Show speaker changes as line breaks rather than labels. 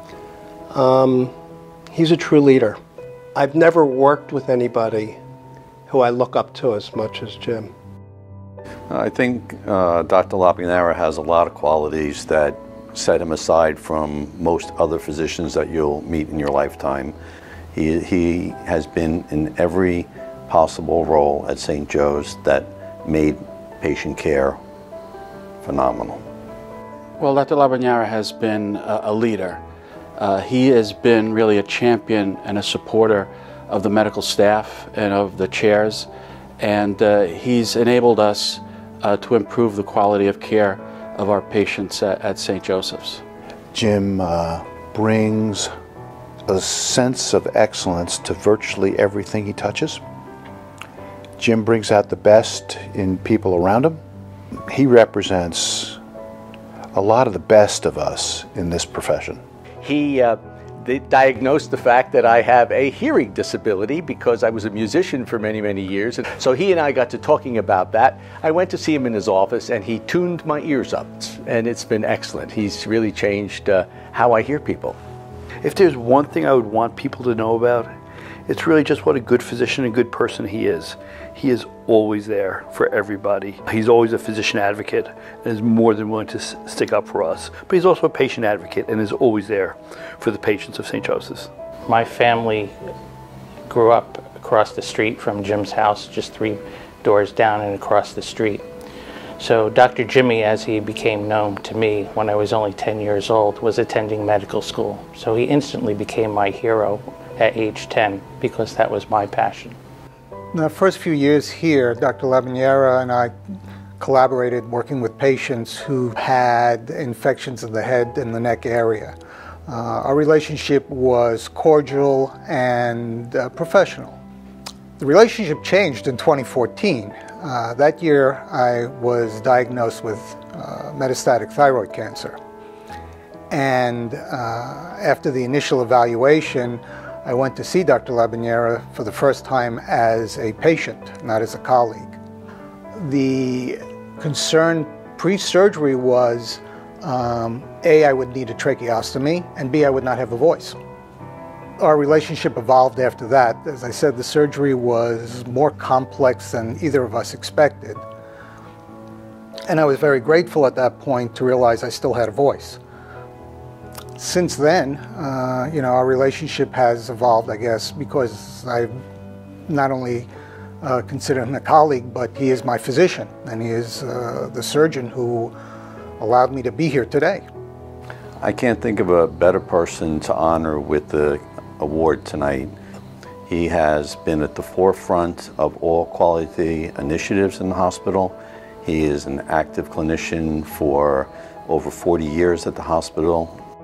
um, he's a true leader. I've never worked with anybody who I look up to as much as Jim.
I think uh, Dr. LaBagnara has a lot of qualities that set him aside from most other physicians that you'll meet in your lifetime. He, he has been in every possible role at St. Joe's that made patient care phenomenal.
Well, Dr. LaBagnara has been a, a leader. Uh, he has been really a champion and a supporter of the medical staff and of the chairs, and uh, he's enabled us uh, to improve the quality of care of our patients at, at St. Joseph's.
Jim uh, brings a sense of excellence to virtually everything he touches. Jim brings out the best in people around him. He represents a lot of the best of us in this profession.
He uh, they diagnosed the fact that I have a hearing disability because I was a musician for many, many years. And so he and I got to talking about that. I went to see him in his office and he tuned my ears up, and it's been excellent. He's really changed uh, how I hear people.
If there's one thing I would want people to know about, it's really just what a good physician and good person he is. He is always there for everybody. He's always a physician advocate and is more than willing to stick up for us. But he's also a patient advocate and is always there for the patients of St. Joseph's.
My family grew up across the street from Jim's house, just three doors down and across the street. So Dr. Jimmy, as he became known to me when I was only 10 years old, was attending medical school. So he instantly became my hero at age 10 because that was my passion.
In the first few years here, Dr. LaBagnara and I collaborated working with patients who had infections of the head and the neck area. Uh, our relationship was cordial and uh, professional. The relationship changed in 2014. Uh, that year, I was diagnosed with uh, metastatic thyroid cancer. And uh, after the initial evaluation, I went to see Dr. LaBagnara for the first time as a patient, not as a colleague. The concern pre-surgery was um, A, I would need a tracheostomy, and B, I would not have a voice. Our relationship evolved after that. As I said, the surgery was more complex than either of us expected. And I was very grateful at that point to realize I still had a voice since then, uh, you know, our relationship has evolved, I guess, because I not only uh, consider him a colleague, but he is my physician, and he is uh, the surgeon who allowed me to be here today.
I can't think of a better person to honor with the award tonight. He has been at the forefront of all quality initiatives in the hospital. He is an active clinician for over 40 years at the hospital,